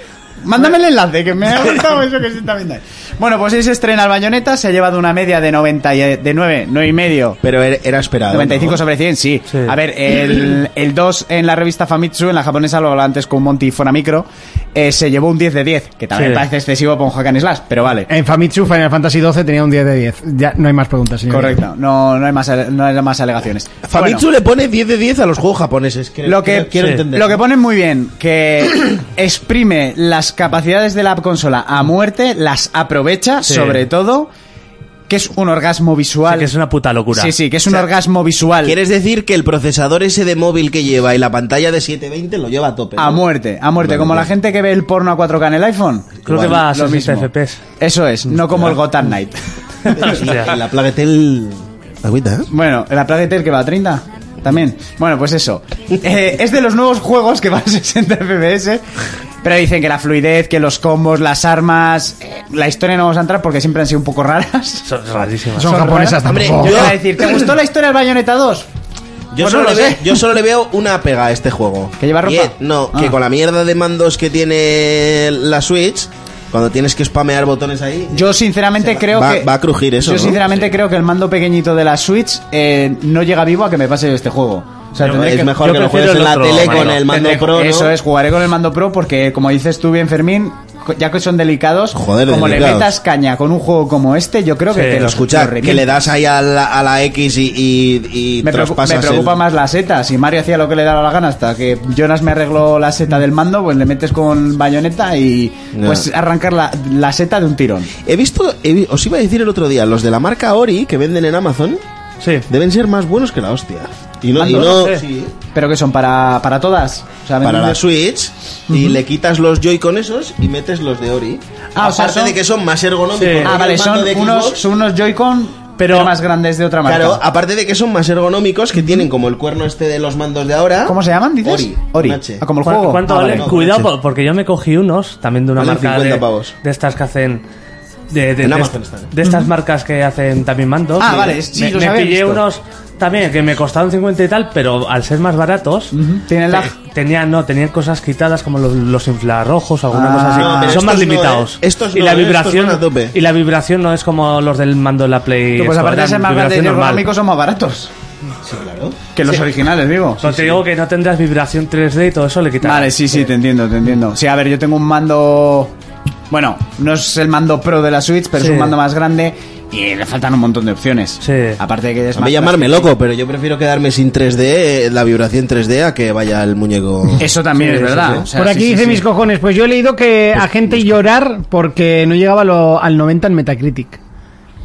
Mándame el enlace, que me ha gustado eso que se está viendo ahí. Bueno, pues hoy se estrena el Bayonetta, se ha llevado una media de 90 y, de 9, 9 y medio. Pero era era esperado. 95 ¿no? sobre 100, sí. Sí. A ver, el, el 2 en la revista Famitsu, en la japonesa lo hablaba antes con Monty Fonamicro, eh, se llevó un 10 de 10, que también Sí. me parece excesivo para un hack and slash, pero vale. En Famitsu Final Fantasy XII tenía un 10 de 10. Ya no hay más preguntas, señor. Correcto, no, no, hay más, ale- no hay más alegaciones. Famitsu le pone 10 de 10 a los juegos japoneses. creo- Lo que, creo- quiero sí. entender. lo que ponen muy bien, que exprime las capacidades de la consola a muerte, las aprovecha, Sí. sobre todo, que es un orgasmo visual. Sí, que es una puta locura. Sí, sí, que es un O sea, orgasmo visual. ¿Quieres decir que el procesador ese de móvil que lleva y la pantalla de 720 lo lleva a tope? A ¿no? muerte, a muerte. Como la gente que ve el porno a 4K en el iPhone. Creo que Igual, va a lo 60 mismo. FPS. Eso es, no como el Gotham Knight. Y, y la Plague Tale- Agüita, ¿eh? Bueno, la Plague Tale que va a 30. También. Bueno, pues eso. Eh, es de los nuevos juegos que van a 60 FPS. Pero dicen que la fluidez, que los combos, las armas. eh, la historia no vamos a entrar porque siempre han sido un poco raras. Son rarísimas. Son japonesas Hombre, tampoco. Yo Yo- voy a decir, ¿te gustó la historia del Bayonetta 2? Yo, Pues solo no le lo veo, sé. yo solo le veo una pega a este juego. ¿Que lleva ropa? Y es- no, que Ah. con la mierda de mandos que tiene la Switch, cuando tienes que spamear botones ahí. Yo sinceramente creo va- que. va a crujir eso, Yo ¿no? sinceramente creo que el mando pequeñito de la Switch eh, no llega vivo a que me pase este juego. O sea, Yo- tendré es que- mejor yo que lo prefiero juegues en el la otro, tele con Manolo. el mando Tendré- pro. ¿no? Eso es, jugaré con el mando pro porque, como dices tú bien, Fermín, co- ya que son delicados, Joder, como le delicados. metas caña con un juego como este, yo creo que Sí, te lo Escuchad, lo que le revienta. das ahí a la, a la X y, y, y Me, preocu- traspasas me preocupa el- más la seta. Si Mario hacía lo que le daba la gana hasta que Jonas me arregló la seta del mando, pues le metes con bayoneta y Ya. pues arrancar la, la seta de un tirón. He visto, he vi- os iba a decir el otro día, los de la marca Ori que venden en Amazon Sí. deben ser más buenos que la hostia. Y no, y Mandos, no- sí. sí, Pero que son para, para todas. O sea, para ¿me la entiendes? Switch y le quitas los Joy con esos y metes los de Ori. Ah, o sea, Aparte son- de que son más ergonómicos. Sí. porque Ah, el vale, mando son de unos, Xbox- son unos Joy-Con Pero- pero más grandes de otra marca. Claro, aparte de que son más ergonómicos, que tienen como el cuerno este de los mandos de ahora. ¿Cómo se llaman, dices? Ori. Ori. Con H. Ah, como el ¿Cu- juego. ¿Cuánto Ah, vale? vale. No, Cuidado, no sé. po- porque yo me cogí unos también de una Valen marca 50 de, pavos. de estas que hacen. De, de, En de, Amazon est- están. ¿eh? de estas marcas que hacen también mandos. Ah, Me- vale, sí, me, los me había pillé visto. unos también que me costaron 50 y tal, pero al ser más baratos. Ujú, Tiene te- lag. Tenían, no, tenían cosas quitadas como los, los infrarrojos, alguna Ah. cosa así. No, pero Son estos más no, limitados. eh. Estos y no, la eh, estos vibración van a tope. y la vibración no es como los del mando de la Play. Pues Store, aparte de eran ser más grandes y vibración normal. económicos son más baratos. Sí, claro. Que los originales, digo. Pero te digo que no tendrás vibración 3D y todo eso le quitarás. Vale, sí, sí, te entiendo, te entiendo. Sí, a ver, yo tengo un mando... Bueno, no es el mando pro de la Switch, pero es Sí. un mando más grande y le faltan un montón de opciones. Sí. Aparte de que es A mí más... llamarme loco, pero yo prefiero quedarme sin 3D, eh, la vibración 3D, a que vaya el muñeco. Eso también Sí, es sí, verdad. sí. o sea, Por aquí sí, sí, dice sí. mis cojones, pues yo he leído que a gente llorar porque no llegaba lo- al 90 en Metacritic.